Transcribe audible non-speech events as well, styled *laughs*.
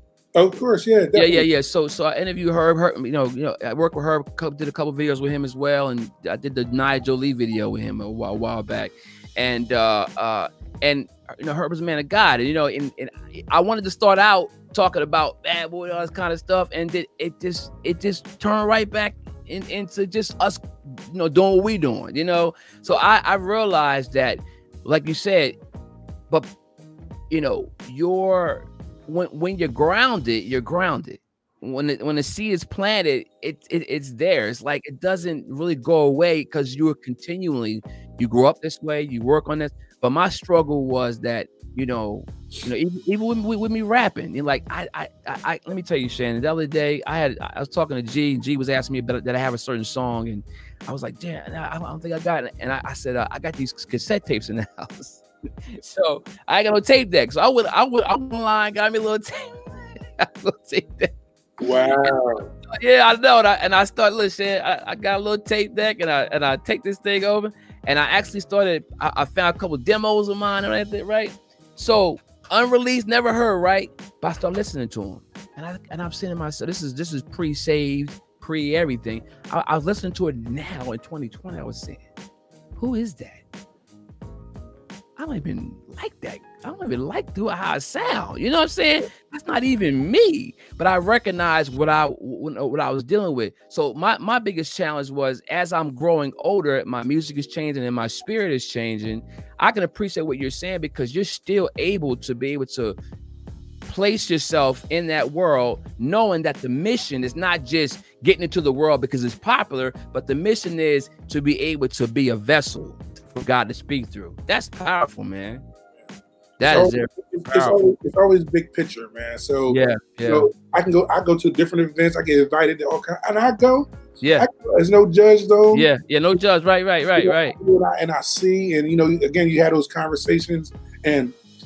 Of course, yeah, Yeah, definitely. yeah, yeah. So, so I interviewed Herb. Herb, you know, you know, I worked with Herb, did a couple videos with him as well, and I did the Nigel Lee video with him a while, a while back, and uh, uh, and you know, Herb was a man of God, and you know, and, and I wanted to start out talking about bad boy, all this kind of stuff, and it, it just, it just turned right back in, into just us, you know, doing what we doing, you know. So I, I realized that, like you said, but you know, your when when you're grounded, you're grounded. When the, when the seed is planted, it, it it's there. It's like it doesn't really go away because you are continually you grow up this way, you work on this. But my struggle was that you know, you know, even, even with, with, with me rapping, you like I, I I let me tell you, Shannon. The other day, I had I was talking to G. G was asking me about that I have a certain song, and I was like, damn, I don't think I got it. And I, I said, uh, I got these cassette tapes in the *laughs* house. so I ain't got no tape deck. So I would I would I went online, got me a little *laughs* tape, *laughs* a little tape deck. Wow. Yeah, I know. And I, and I started listening. I, I got a little tape deck, and I and I take this thing over, and I actually started. I, I found a couple demos of mine and everything, right? So unreleased, never heard, right? But I started listening to them, and I and I'm saying to myself, this is this is pre-saved, pre everything. I, I was listening to it now in 2020. I was saying, who is that? I don't even like that. I don't even like do how I sound. You know what I'm saying? That's not even me. But I recognize what I what I was dealing with. So my my biggest challenge was as I'm growing older, my music is changing and my spirit is changing. I can appreciate what you're saying because you're still able to be able to place yourself in that world, knowing that the mission is not just getting into the world because it's popular, but the mission is to be able to be a vessel for God to speak through. That's powerful, man. That it's is always, it's, always, it's always big picture, man. So Yeah, you yeah, know, I can go. I go to different events. I get invited to all kind, and I go. yeah, I. There's no judge though. yeah, yeah. No judge. Right, right, right, You know, right. What I- and I see, and you know, again, you had those conversations, and